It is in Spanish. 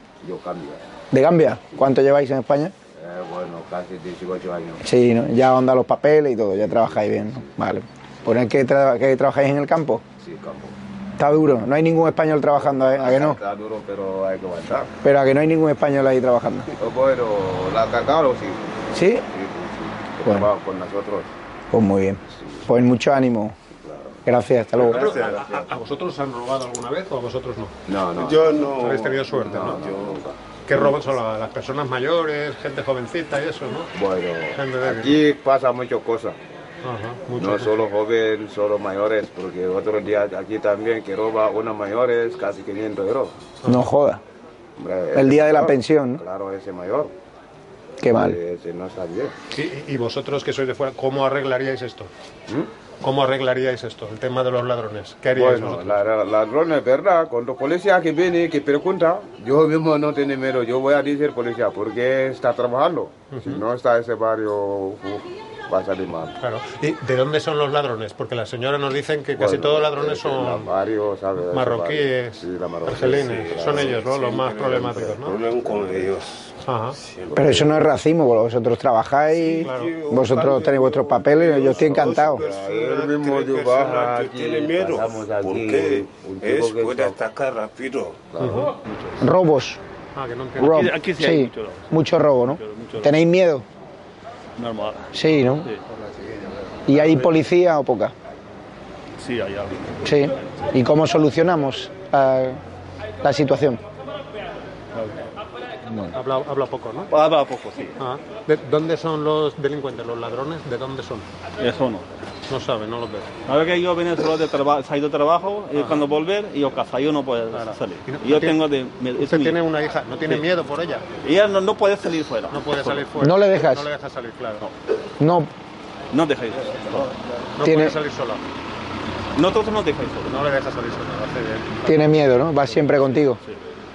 Yo cambio. ¿De Gambia? ¿Cuánto lleváis en España? Eh, bueno, casi 18 años. Sí, ¿no? ya onda los papeles y todo, ya trabajáis bien, ¿no? Vale. ¿Por qué, tra- que trabajáis en el campo? Sí, campo. Está duro, no hay ningún español trabajando, ¿eh? ¿A que no? Está duro, pero hay que aguantar. Pero a que no hay ningún español ahí trabajando. Bueno, la cargaron, sí. ¿Sí? sí, sí, sí. Bueno. Trabaja con nosotros. Pues muy bien. Pues mucho ánimo. Gracias, hasta luego. Gracias, ¿A, gracias. a- a vosotros os han robado alguna vez o a vosotros no? No, no. Yo no. Habéis tenido suerte, ¿no? Yo nunca. Que roban solo a las personas mayores, gente jovencita y eso, ¿no? Gente Bueno, débil. aquí pasa muchas cosas. Ajá, mucho. No solo jóvenes, solo mayores, porque otro día aquí también que roba una mayores casi 500 euros. No joda. Hombre, El ese día de la mayor, pensión, ¿no? Claro, ese mayor. Eh, Qué mal. Ese no está bien. Sí, y vosotros que sois de fuera, ¿cómo arreglaríais esto? ¿Cómo arreglaríais esto? El tema de los ladrones. ¿Qué haríais Bueno, vosotros? la, la- ladrones, ¿verdad? Cuando policía que viene, que pregunta, yo mismo no tengo miedo, yo voy a decir policía, porque está trabajando. Si no está ese barrio, uf, va a salir mal. Claro. ¿Y de dónde son los ladrones? Porque las señoras nos dicen que casi Bueno, todos los ladrones es que la son barrio, ¿sabe? Ese barrio. marroquíes, Sí, la marroquí, argelines. sí, claro. son ellos, ¿no? Los más problemáticos, ¿no? Problema con ellos. Ajá. Pero eso no es racismo, vosotros trabajáis, claro. vosotros tenéis vuestros papeles, yo estoy encantado. Él mismo cree yo que es baja un ángel, aquí, tiene miedo. pasamos aquí, Porque un tipo es que puede está- atacar rápido. Robos, Ah, que no entiendo. rob, aquí sí hay sí, mucho robo. mucho robo, ¿no? Mucho, mucho robo. ¿Tenéis miedo? Normal. Sí, ¿no? Sí. ¿Y hay policía o poca? Sí, hay algo. Sí. ¿Y cómo solucionamos eh, la situación? Habla, habla poco, ¿no? Habla poco, sí. Ah, ¿De dónde son los delincuentes, los ladrones? ¿De dónde son? Eso no. No sabe, no lo veo. Ahora que yo Venezuela de traba- salido de trabajo, y cuando volver, yo casa, yo no puedo salir. Y no- Yo no tiene- tengo de... me- es Usted mi- tiene una hija, ¿no tiene miedo por ella? Ella no, no puede salir fuera. No puede salir fuera. No le dejas. No le dejas salir, claro. No, No dejáis. No Tiene- puede salir sola. Nosotros no dejáis fuera. No le dejas salir sola. Hace bien. tiene miedo, ¿no? Va siempre contigo.